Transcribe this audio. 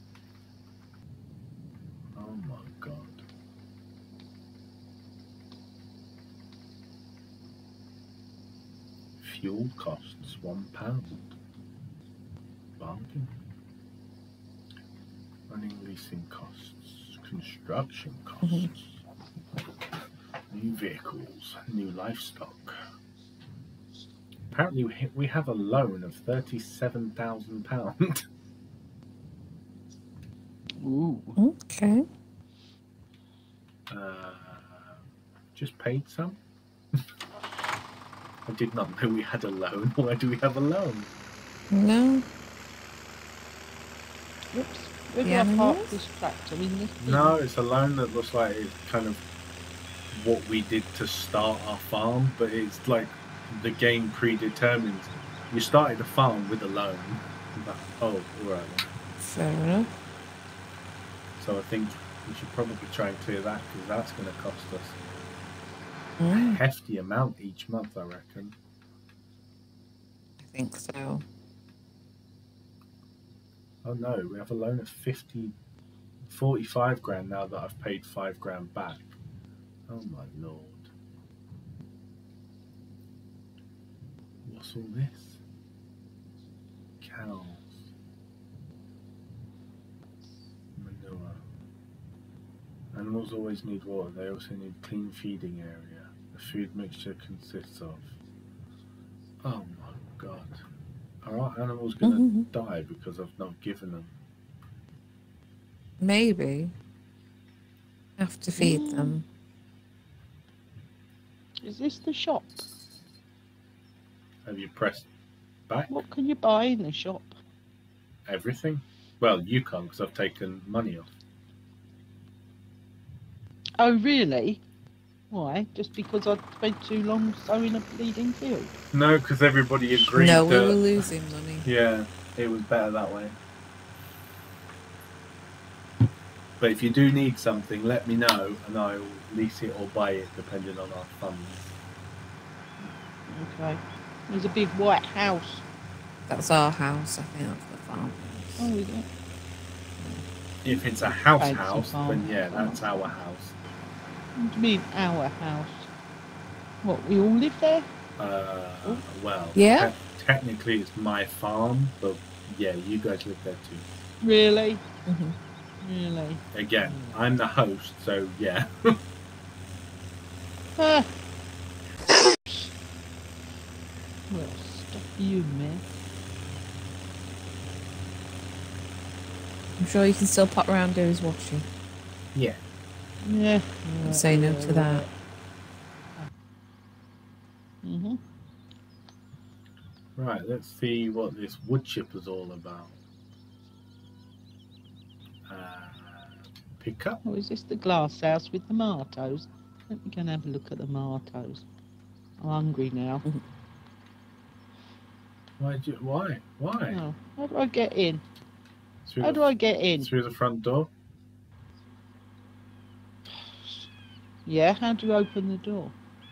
Oh my god. Fuel costs one pound. Bargain. Running leasing costs. Construction costs. New vehicles, new livestock. Apparently, we- we have a loan of thirty-seven thousand pound. Ooh. Okay. Uh, just paid some. I did not know we had a loan. Why do we have a loan? No. Whoops. Where do The I park this tractor in this? thing? No, it's a loan that looks like it's kind of what we did to start our farm, but it's like the game predetermined. You started a farm with a loan. But, oh, all right. then. Fair enough. So I think we should probably try and clear that because that's going to cost us a Mm, hefty amount each month, I reckon. I think so. Oh no, we have a loan of 50, 45 grand now that I've paid five grand back. Oh my lord. What's all this? Cows. Manure. Animals always need water. They also need clean feeding area. The food mixture consists of. Oh my god. Are our animals gonna Mhm. die because I've not given them? Maybe. Have to feed Mm. them. Is this the shop? Have you pressed back What can you buy in the shop? everything? Well, you can't because I've taken money off. Oh, really? Why? Just because I spent too long sowing a bleeding field? No, because everybody agreed No, we that. were losing money. Yeah, it was better that way. But if you do need something, let me know and I'll lease it or buy it depending on our funds. Okay. There's a big white house. That's our house. I think that's the farm. Oh, is it? If it's a house house, then yeah, that's our house. What do you mean, our house? What, we all live there? Uh, well, Yeah. te- technically it's my farm, but yeah, you guys live there too. Really? Mhm. Really? Again, I'm the host, so yeah. Ah. Well, stuff you, man. I'm sure you can still pop around do his washing. yeah. Yeah. Say no to that. Mm-hmm. Right, let's see what this wood chipper's all about. Uh, pick up. Oh, is this the glass house with the martos? Let me go and have a look at the martos. I'm hungry now. Why? Do you, why? Why? Oh, how do I get in? Through, How the, do I get in? through the front door. Yeah, how do you open the door?